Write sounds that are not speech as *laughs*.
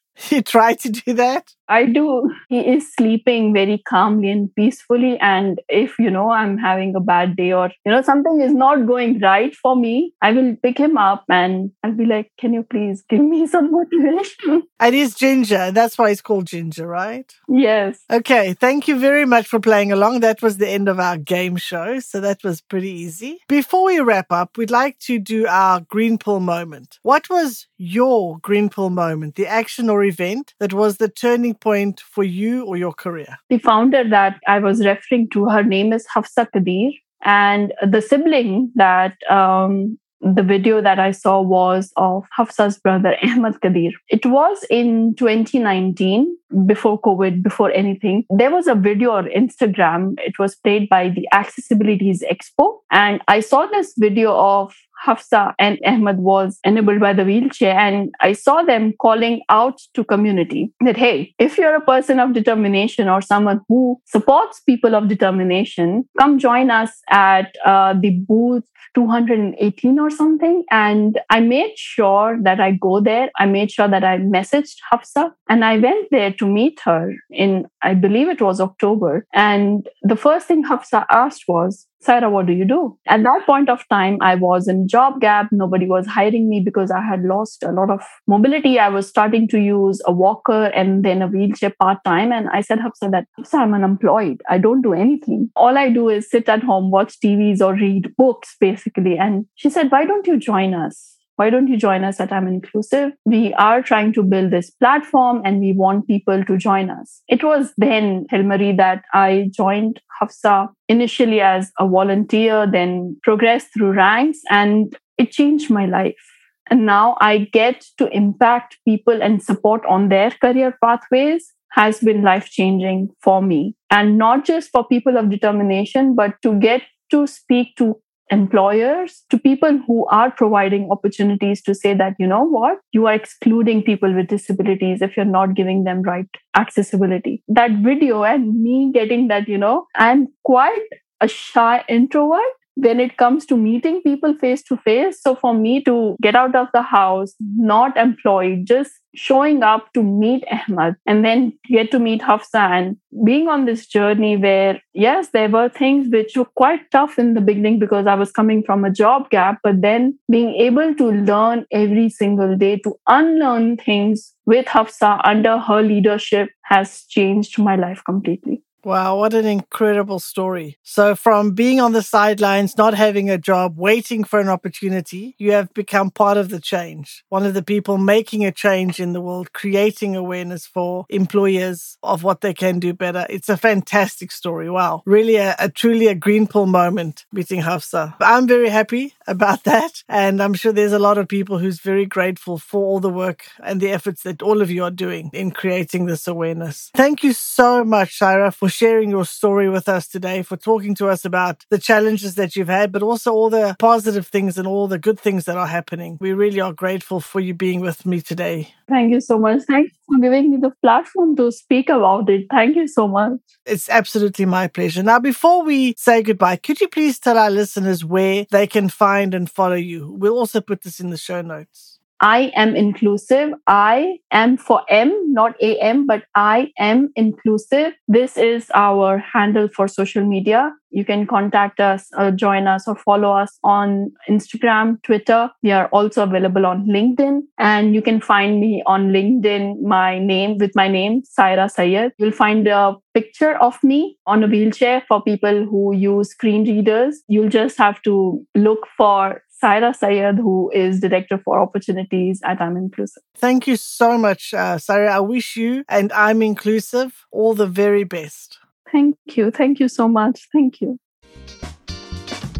*laughs* You try to do that? I do. He is sleeping very calmly and peacefully. And if, you know, I'm having a bad day or, you know, something is not going right for me, I will pick him up and I'll be like, can you please give me *laughs* some motivation? And he's Ginger. That's why he's called Ginger, right? Yes. Okay. Thank you very much for playing along. That was the end of our game show. So that was pretty easy. Before we wrap up, we'd like to do our green pill moment. What was your green pill moment, the action or event that was the turning point for you or your career? The founder that I was referring to, her name is Hafsa Qadeer. And the sibling that um, the video that I saw was of Hafsa's brother, *laughs* Ahmed Qadeer. It was in 2019, before COVID, before anything. There was a video on Instagram. It was played by the Accessibilities Expo. And I saw this video of Hafsa and Ahmed was enabled by the wheelchair. And I saw them calling out to community that, hey, if you're a person of determination or someone who supports people of determination, come join us at uh, the booth 218 or something. And I made sure that I go there. I made sure that I messaged Hafsa and I went there to meet her in, I believe it was October. And the first thing Hafsa asked was, Saira, oh, what do you do? At that point of time, I was in job gap. Nobody was hiring me because I had lost a lot of mobility. I was starting to use a walker and then a wheelchair part time. And I said, Hafsa, that Hafsa, I'm unemployed. I don't do anything. All I do is sit at home, watch TVs or read books, basically. And she said, why don't you join us? Why don't you join us at I'm Inclusive? We are trying to build this platform and we want people to join us. It was then, Hilmarie, that I joined Hafsa initially as a volunteer, then progressed through ranks, and it changed my life. And now I get to impact people and support on their career pathways has been life changing for me. And not just for people of determination, but to get to speak to employers to people who are providing opportunities to say that you know what? You are excluding people with disabilities if you're not giving them right accessibility. That video and me getting that you know i'm quite a shy introvert when it comes to meeting people face to face. So for me to get out of the house, not employed, just showing up to meet Ahmed and then get to meet Hafsa and being on this journey where, yes, there were things which were quite tough in the beginning because I was coming from a job gap, but then being able to learn every single day to unlearn things with Hafsa under her leadership has changed my life completely. Wow, what an incredible story. So, from being on the sidelines, not having a job, waiting for an opportunity, you have become part of the change. One of the people making a change in the world, creating awareness for employers of what they can do better. It's a fantastic story. Wow. Really, a, a truly a green pill moment meeting Hafsa. I'm very happy about *laughs* that. And I'm sure there's a lot of people who's very grateful for all the work and the efforts that all of you are doing in creating this awareness. Thank you so much, Saira, for sharing your story with us today, for talking to us about the challenges that you've had, but also all the positive things and all the good things that are happening. We really are grateful for you being with me today. Thank you so much. Thanks for giving me the platform to speak about it. Thank you so much. It's absolutely my pleasure. Now, before we say goodbye, could you please tell our listeners where they can find and follow you? We'll also put this in the show notes. I am inclusive. I am for M, not AM, but I am inclusive. This is our handle for social media. You can contact us, or join us, or follow us on Instagram, Twitter. We are also available on LinkedIn. And you can find me on LinkedIn, my name with my name, Saira Sayed. You'll find a picture of me on a wheelchair for people who use screen readers. You'll just have to look for Saira Sayed, who is Director for Opportunities at I'm Inclusive. Thank you so much, uh, Saira. I wish you and I'm Inclusive all the very best. Thank you. Thank you so much. Thank you.